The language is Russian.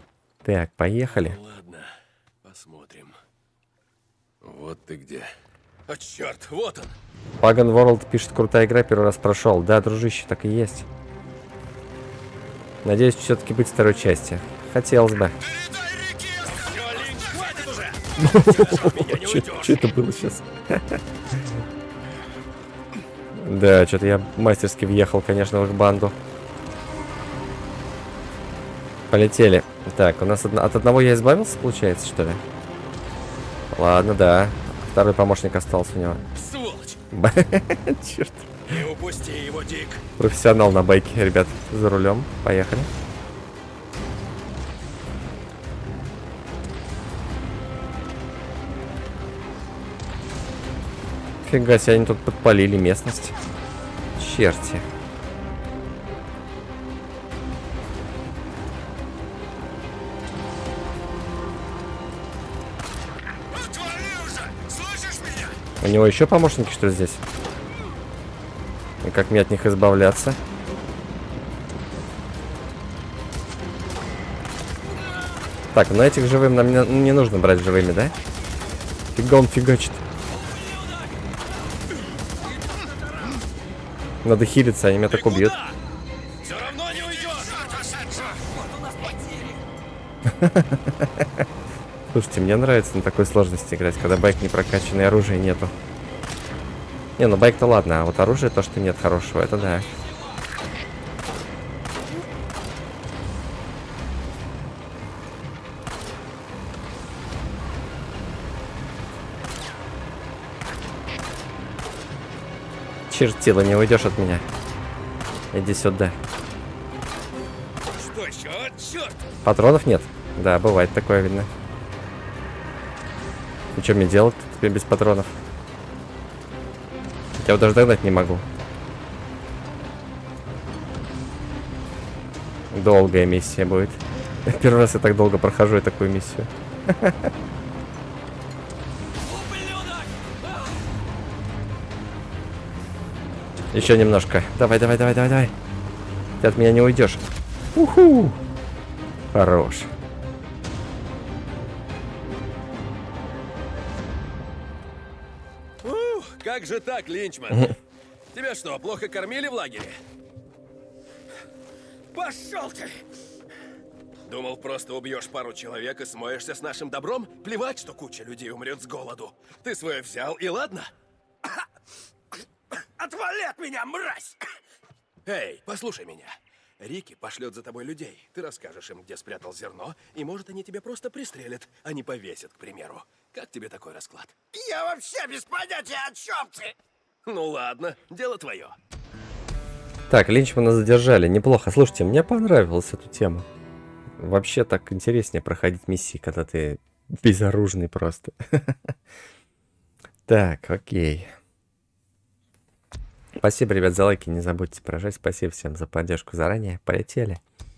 Так, поехали. Ну ладно, посмотрим. Вот ты где. А черт, вот он. Pagan World пишет, крутая игра, первый раз прошел. Да, дружище, так и есть. Надеюсь, все-таки быть второй части. Хотелось бы. Что это было сейчас? Да, что-то я мастерски въехал, конечно, в их банду. Полетели. Так, у нас одно- от одного я избавился, получается, что ли? Ладно, да. Второй помощник остался у него. Сволочь! Черт. Не упусти его, Дик. Профессионал на байке, ребят. За рулем. Поехали. Фига себе, они тут подпалили местность. Черти. У него еще помощники, что ли, здесь? И как мне от них избавляться? Так, ну этих живым нам не, не нужно брать живыми, да? Фига он фигачит. Надо хилиться, они меня так убьют. Слушайте, мне нравится на такой сложности играть, когда байк не прокачанный, оружия нету. Не, ну байк-то ладно, а вот оружие то, что нет хорошего, это да. Чертила, не уйдешь от меня. Иди сюда. Что еще? Черт! Патронов нет? Да, бывает такое, видно. И что мне делать теперь без патронов? Я его даже догнать не могу. Долгая миссия будет. Первый раз я так долго прохожу такую миссию. Еще немножко. Давай, давай, давай, давай, давай. Ты от меня не уйдешь. Уху. Хорош. Как же так, Линчман? Тебя что, плохо кормили в лагере? Пошел ты! Думал, просто убьешь пару человек и смоешься с нашим добром? Плевать, что куча людей умрет с голоду. Ты свое взял, и ладно? Отвали от меня, мразь! Эй, послушай меня. Рики пошлет за тобой людей. Ты расскажешь им, где спрятал зерно, и, может, они тебя просто пристрелят, а не повесят, к примеру. Как тебе такой расклад? Я вообще без понятия, о чем ты. Ну ладно, дело твое. Так, Линчмана задержали. Неплохо. Слушайте, мне понравилась эту тему. Вообще так интереснее проходить миссии, когда ты безоружный просто. Так, окей. Спасибо, ребят, за лайки. Не забудьте прожать. Спасибо всем за поддержку заранее. Полетели.